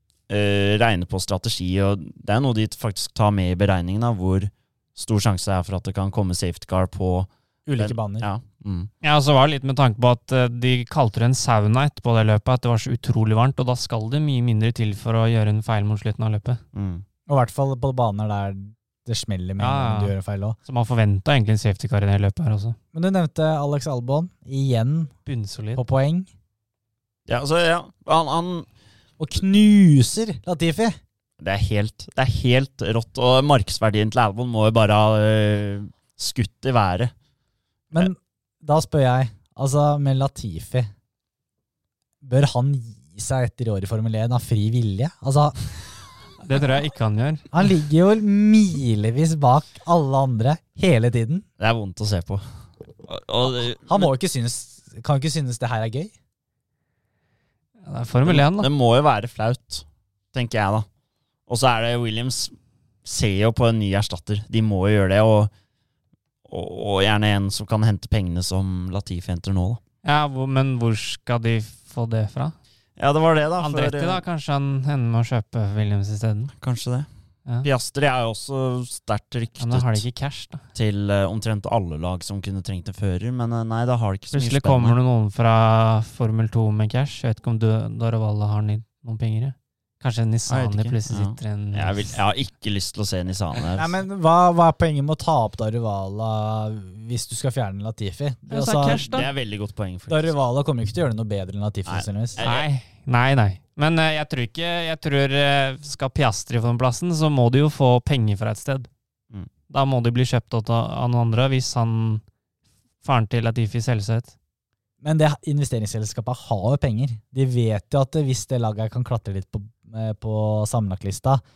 eh, regner på strategi, og det er noe de faktisk tar med i beregningen av hvor stor sjanse er for at det kan komme safety car på Ulike baner. Ja. Mm. Ja, så var det litt med tanke på at eh, de kalte det en sauna etterpå det løpet, at det var så utrolig varmt, og da skal det mye mindre til for å gjøre en feil mot slutten av løpet. Mm. Og i hvert fall på baner der det smeller med Ja, ja. når du gjør feil òg. Så man forventa egentlig en safety car i det løpet her også. Men du nevnte Alex Albon igjen Bunnsolid. på poeng. ja, så ja, han, han Og knuser Latifi! det er, helt, det er helt rått, og markedsverdien til Albon må jo bare ha eh, skutt i været. Men da spør jeg, altså med Latifi Bør han gi seg etter i år i Formel 1 av fri vilje? Altså, Det tror jeg ikke han gjør. han ligger jo milevis bak alle andre hele tiden. Det er vondt å se på. Og, og, Han må jo ikke synes Kan ikke synes det her er gøy. Det er Formel 1, da. Det må jo være flaut, tenker jeg da. Og så er det Williams ser jo på en ny erstatter. De må jo gjøre det, og, og, og gjerne en som kan hente pengene som Latif henter nå. da. Ja, hvor, men hvor skal de få det fra? Ja, det var det, da. for, Andretti, eh, da? Kanskje han hender med å kjøpe Williams isteden? Kanskje det. Ja. Piastri er jo også sterkt Ja, Men da har de ryktet ikke cash, da. til eh, omtrent alle lag som kunne trengt en fører, men eh, nei, da har de ikke så mye Plutselig spennende. kommer det noen fra Formel 2 med cash. Jeg vet ikke om du- Dorovala har ni- noen penger, ja. Kanskje Jeg Nisani vet ikke. plutselig Ja. sitter i en Jeg, vil, jeg har ikke lyst til å se Nisane. Nei, men hva, hva er poenget med å ta opp Darivala hvis du skal fjerne Latifi? Ja, så er cash, da. det er veldig godt poeng. faktisk. Darivala kommer jo ikke til å gjøre det noe bedre enn Latifi. Nei. sannsynligvis. Jeg- Nei, nei, nei. Men eh, jeg tror ikke jeg tror, eh, Skal Piastri få den plassen, så må du jo få penger fra et sted. Mm. Da må du bli kjøpt opp av av noen andre, hvis han Faren til Latifi Selvseth. Men det investeringsselskapet har jo penger. De vet jo at hvis det laget kan klatre litt på, eh, på sammenlagtlista,